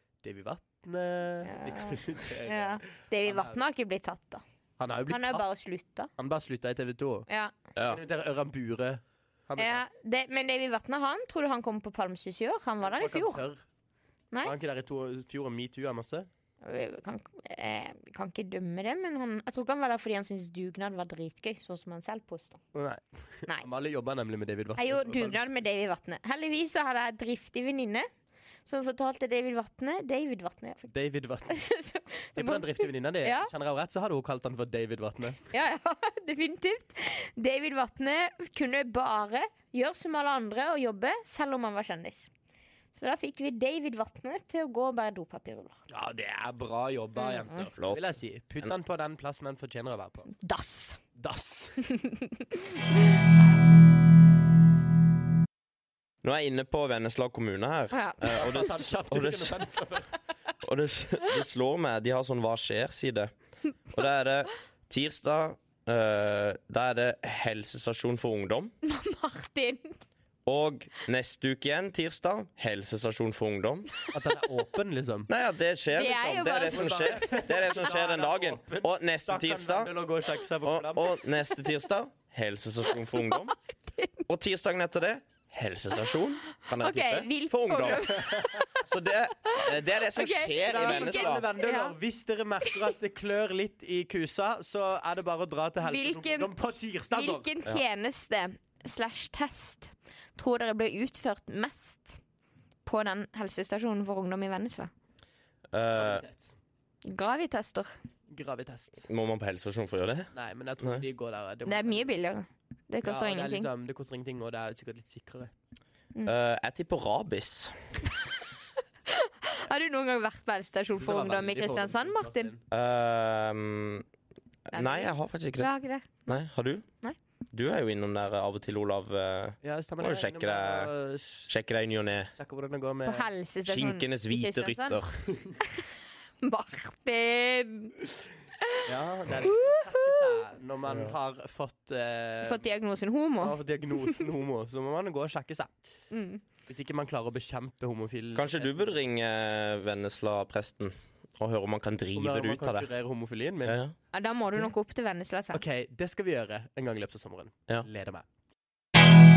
Davy Vatne. Vi kan invitere Ja. David Vatne har ikke blitt tatt, da. Han har jo blitt Han har jo tatt. bare slutta. Han bare slutta i TV 2. Ja. Ja. Invitere Ørjan Bure. Han Ja, det, men David Vatne, han tror du han kommer på Palmesus i år? Han var der i fjor. Nei. Var han ikke der i to, fjor og metoo-a masse? Vi kan, eh, vi kan ikke dømme det, men han, jeg tror ikke han var der fordi han syntes dugnad var dritgøy, sånn som han selv påstår. Å, Nei. Nei. Amalie jobba nemlig med David Vatne. Jeg gjorde dugnad med David Vatne. Heldigvis så hadde jeg en driftig venninne som fortalte David Vatne David Vatne, ja. David Vatne. Så- så- Det er på den driftige venninna di. Ja. Kjenner jeg henne rett, så hadde hun kalt han for David Vatne. Ja, ja, definitivt. David Vatne kunne bare gjøre som alle andre og jobbe, selv om han var kjendis. Så da fikk vi David Vatne til å gå og bære dopapirruller. Ja, det er bra jobba, jenter. Flott. Vil jeg si. Putt han på den plassen han fortjener å være på. Dass! Dass. Nå er jeg inne på Vennesla kommune her. Ja. eh, Og det, Ta den kjapt og ut det, under penselen først. og det, det slår meg. De har sånn Hva skjer-side. Og da er det tirsdag. eh, da er det helsestasjon for ungdom. Martin! Og neste uke igjen, tirsdag, helsestasjon for ungdom. At den er åpen, liksom. Nei, ja, det skjer, Det er liksom. jo Det bare er sånn. det som skjer. Det er det som skjer den dagen. Og neste tirsdag Å gå og sjekke seg på og, program. og neste tirsdag helsestasjon for ungdom. Og tirsdagen etter det helsestasjon kan dere Ok, tippe, vilt for ungdom. Så det, det er det som Ok, skjer Da, i alle Vennesla. venner, Ja. Hvis dere merker at det klør litt i kusa, så er det bare å dra til Hvilken- helsestasjonen på tirsdag. da. Hvilken tjeneste slash test tror dere ble utført mest på den helsestasjonen for ungdom i Vennesla? Eh, Gravitet. Gravitester. Gravitest. må man på helsestasjon for å gjøre det? Nei, men jeg tror Nei. de går der. må- Det er mye billigere. Det Ja, koster det er ingenting. Liksom, det koster ingenting, og det er sikkert litt sikrere. Mm. Eh, jeg tipper rabis. sånn- Har du noen gang vært på helsestasjon for ungdom i Kristiansand, Martin? Ehm, Eh, nei, jeg har faktisk Du ikke det. har ikke det? Nei, Har du? Nei. Du er jo innom der av og til, Olav. eh, Ja, stemmer Må det. jo sjekke Jeg er innom det. og sj- Sjekker deg i ny og ne. Sjekke hvordan det går med På helsestasjonen Skinkenes i hvite Kristiansand? rytter. Martin! Ja, det er litt å sjekke seg når man har fått, eh, Fått diagnosen homo? Mm. har fått diagnosen homo, så må man gå og sjekke seg. Hvis ikke man klarer å bekjempe homofil Kanskje du burde ringe eh, Vennesla-presten og høre om han kan drive det ut av det. kurere homofilien min. Ja, ja. Ja, da må du nok opp til Vennesla. sa. OK, det skal vi gjøre en gang i løpet av sommeren. Ja. Leder meg.